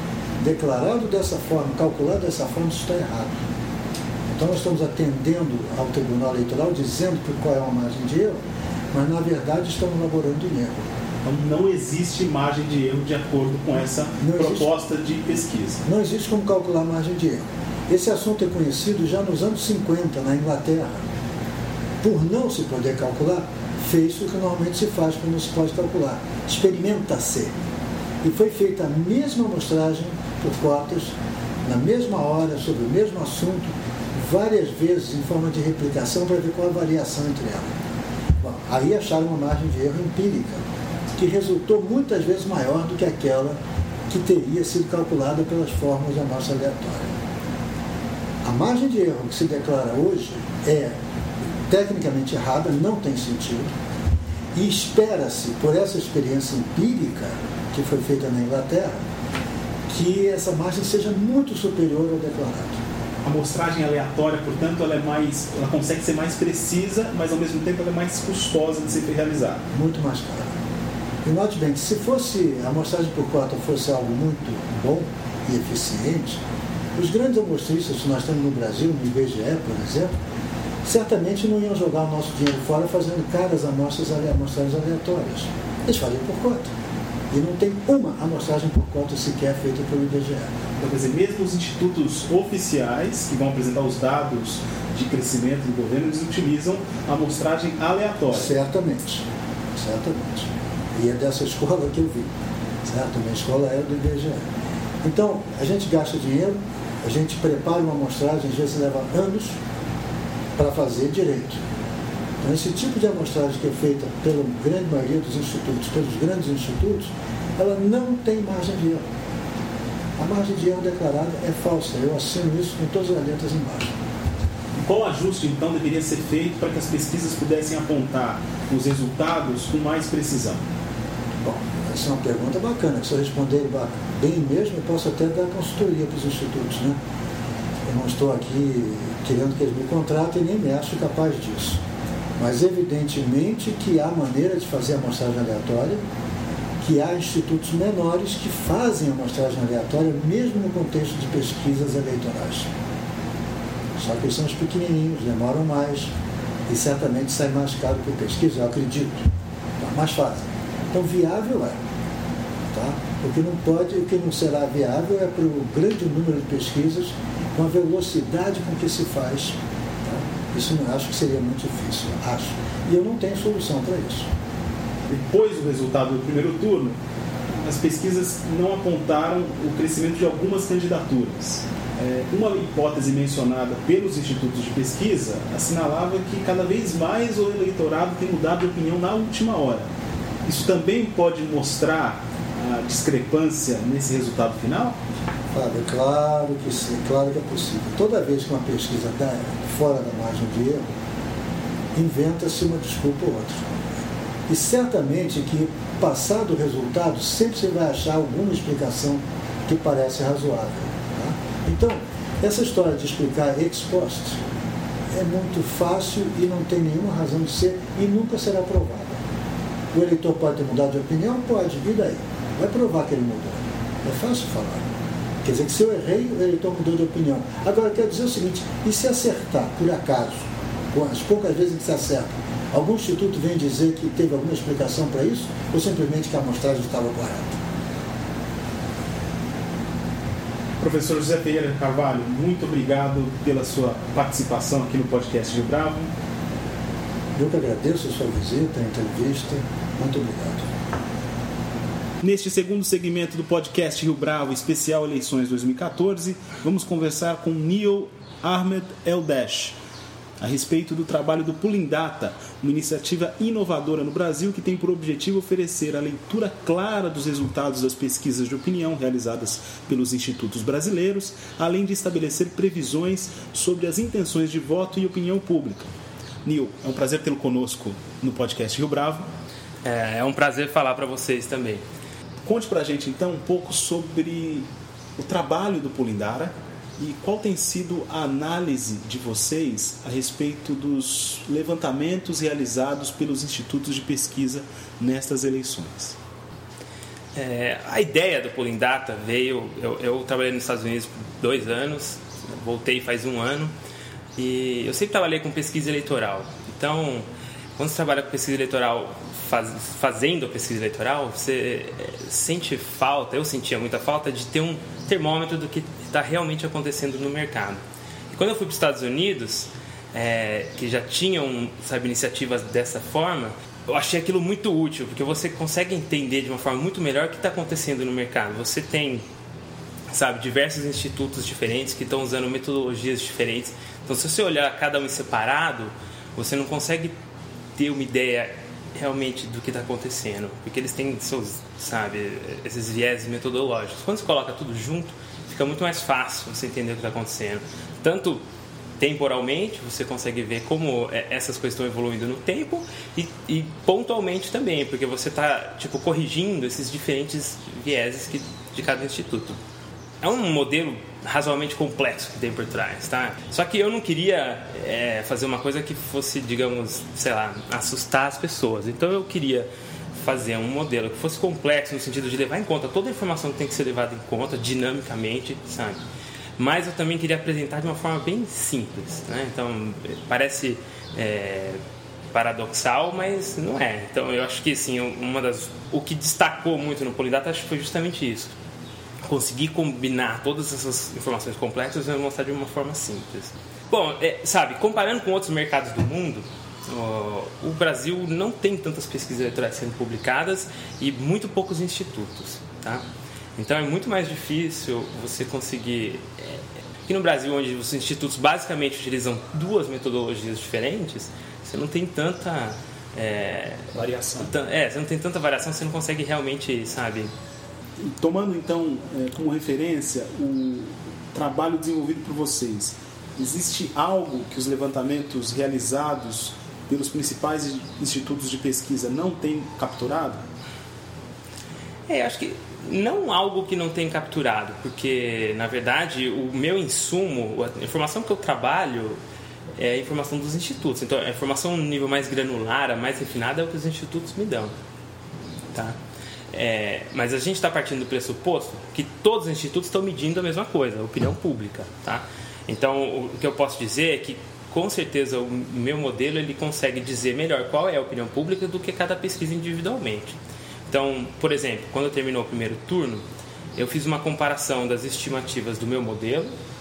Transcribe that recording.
declarado dessa forma, calculado dessa forma, isso está errado. Então nós estamos atendendo ao Tribunal Eleitoral dizendo qual é a margem de erro, mas na verdade estamos laborando em erro. Então não existe margem de erro de acordo com essa não proposta existe, de pesquisa. Não existe como calcular margem de erro. Esse assunto é conhecido já nos anos 50 na Inglaterra. Por não se poder calcular, fez o que normalmente se faz quando se pode calcular. Experimenta-se. E foi feita a mesma amostragem por cotas, na mesma hora, sobre o mesmo assunto, várias vezes em forma de replicação para ver qual a variação entre elas. Bom, aí acharam uma margem de erro empírica, que resultou muitas vezes maior do que aquela que teria sido calculada pelas fórmulas da amostra aleatória. A margem de erro que se declara hoje é tecnicamente errada, não tem sentido, e espera-se, por essa experiência empírica que foi feita na Inglaterra, que essa margem seja muito superior ao declarado. A amostragem aleatória, portanto, ela é mais, ela consegue ser mais precisa, mas ao mesmo tempo ela é mais custosa de ser realizada. Muito mais cara. E note bem que se fosse a amostragem por cota fosse algo muito bom e eficiente, os grandes amostristas que nós temos no Brasil, no IBGE, por exemplo, certamente não iam jogar o nosso dinheiro fora fazendo caras amostras, amostragens aleatórias. Eles fazem por cota. E não tem uma amostragem por cota sequer feita pelo IBGE. Então, quer dizer, mesmo os institutos oficiais, que vão apresentar os dados de crescimento do governo, eles utilizam amostragem aleatória. Certamente. Certamente. E é dessa escola que eu vi. Certo? Minha escola é do IBGE. Então, a gente gasta dinheiro, a gente prepara uma amostragem, às vezes leva anos, para fazer direito. Então, esse tipo de amostragem que é feita pela grande maioria dos institutos, pelos grandes institutos, ela não tem margem de erro. A margem de erro declarada é falsa. Eu assino isso com todas as letras embaixo. Qual ajuste, então, deveria ser feito para que as pesquisas pudessem apontar os resultados com mais precisão? Bom, essa é uma pergunta bacana. Se eu responder bem mesmo, eu posso até dar consultoria para os institutos. Né? Eu não estou aqui querendo que eles me contratem, nem me acho capaz disso. Mas evidentemente que há maneira de fazer amostragem aleatória, que há institutos menores que fazem amostragem aleatória mesmo no contexto de pesquisas eleitorais. Só que eles são os pequenininhos, demoram mais e certamente sai mais caro por pesquisa, eu acredito. Tá? Mas fazem. Então viável é. Tá? O que não pode, o que não será viável é para o grande número de pesquisas com a velocidade com que se faz. Tá? Isso não acho que seria muito difícil, acho. E eu não tenho solução para isso. Depois do resultado do primeiro turno, as pesquisas não apontaram o crescimento de algumas candidaturas. É, uma hipótese mencionada pelos institutos de pesquisa assinalava que cada vez mais o eleitorado tem mudado de opinião na última hora. Isso também pode mostrar discrepância nesse resultado final? Fábio, claro que sim, claro que é possível. Toda vez que uma pesquisa está fora da margem de erro, inventa-se uma desculpa ou outra. E certamente que, passado o resultado, sempre você vai achar alguma explicação que parece razoável. Tá? Então, essa história de explicar ex post é muito fácil e não tem nenhuma razão de ser e nunca será provada. O eleitor pode ter mudado de opinião? Pode, e daí? Vai provar que ele mudou. É fácil falar. Quer dizer que se eu errei, o eleitor mudou de opinião. Agora, quero dizer o seguinte, e se acertar, por acaso, com as poucas vezes que se acerta, algum instituto vem dizer que teve alguma explicação para isso, ou simplesmente que a amostragem estava correta? Professor José Pereira Carvalho, muito obrigado pela sua participação aqui no podcast Rio Bravo. Eu que agradeço a sua visita, a entrevista. Muito obrigado. Neste segundo segmento do podcast Rio Bravo, especial eleições 2014, vamos conversar com Neil Ahmed Eldesh a respeito do trabalho do Pulling Data, uma iniciativa inovadora no Brasil que tem por objetivo oferecer a leitura clara dos resultados das pesquisas de opinião realizadas pelos institutos brasileiros, além de estabelecer previsões sobre as intenções de voto e opinião pública. Nil, é um prazer tê-lo conosco no podcast Rio Bravo. É, é um prazer falar para vocês também. Conte para a gente então um pouco sobre o trabalho do Pulindara e qual tem sido a análise de vocês a respeito dos levantamentos realizados pelos institutos de pesquisa nestas eleições? É, a ideia do Polling veio. Eu, eu, trabalhei nos Estados Unidos por dois anos, voltei faz um ano, e eu sempre trabalhei com pesquisa eleitoral. Então, quando você trabalha com pesquisa eleitoral, faz, fazendo a pesquisa eleitoral, você é, sente falta, eu sentia muita falta de ter um termômetro do que está realmente acontecendo no mercado. E quando eu fui para os Estados Unidos, é, que já tinham sabe, iniciativas dessa forma, eu achei aquilo muito útil, porque você consegue entender de uma forma muito melhor o que está acontecendo no mercado. Você tem, sabe, diversos institutos diferentes que estão usando metodologias diferentes. Então, se você olhar cada um separado, você não consegue ter uma ideia realmente do que está acontecendo, porque eles têm seus, sabe, esses viés metodológicos. Quando você coloca tudo junto, fica muito mais fácil você entender o que está acontecendo. Tanto temporalmente, você consegue ver como é, essas coisas estão evoluindo no tempo e, e pontualmente também, porque você está tipo corrigindo esses diferentes vieses que, de cada instituto. É um modelo razoavelmente complexo que tem por trás, tá? Só que eu não queria é, fazer uma coisa que fosse, digamos, sei lá, assustar as pessoas. Então eu queria fazer um modelo que fosse complexo no sentido de levar em conta toda a informação que tem que ser levada em conta dinamicamente, sabe? Mas eu também queria apresentar de uma forma bem simples, né? Então parece é, paradoxal, mas não é. Então eu acho que assim, uma das o que destacou muito no Polidata acho que foi justamente isso conseguir combinar todas essas informações complexas e mostrar de uma forma simples. Bom, é, sabe, comparando com outros mercados do mundo, o Brasil não tem tantas pesquisas eleitorais sendo publicadas e muito poucos institutos, tá? Então é muito mais difícil você conseguir. É, aqui no Brasil, onde os institutos basicamente utilizam duas metodologias diferentes, você não tem tanta. É, variação. É, você não tem tanta variação, você não consegue realmente, sabe, tomando então é, como referência o trabalho desenvolvido por vocês, existe algo que os levantamentos realizados pelos principais institutos de pesquisa não têm capturado? É, acho que não algo que não tem capturado, porque na verdade o meu insumo, a informação que eu trabalho é a informação dos institutos. Então a informação no nível mais granular, mais refinada é o que os institutos me dão, tá? É, mas a gente está partindo do pressuposto que todos os institutos estão medindo a mesma coisa, a opinião pública, tá? Então, o que eu posso dizer é que, com certeza, o meu modelo ele consegue dizer melhor qual é a opinião pública do que cada pesquisa individualmente. Então, por exemplo, quando terminou o primeiro turno, eu fiz uma comparação das estimativas do meu modelo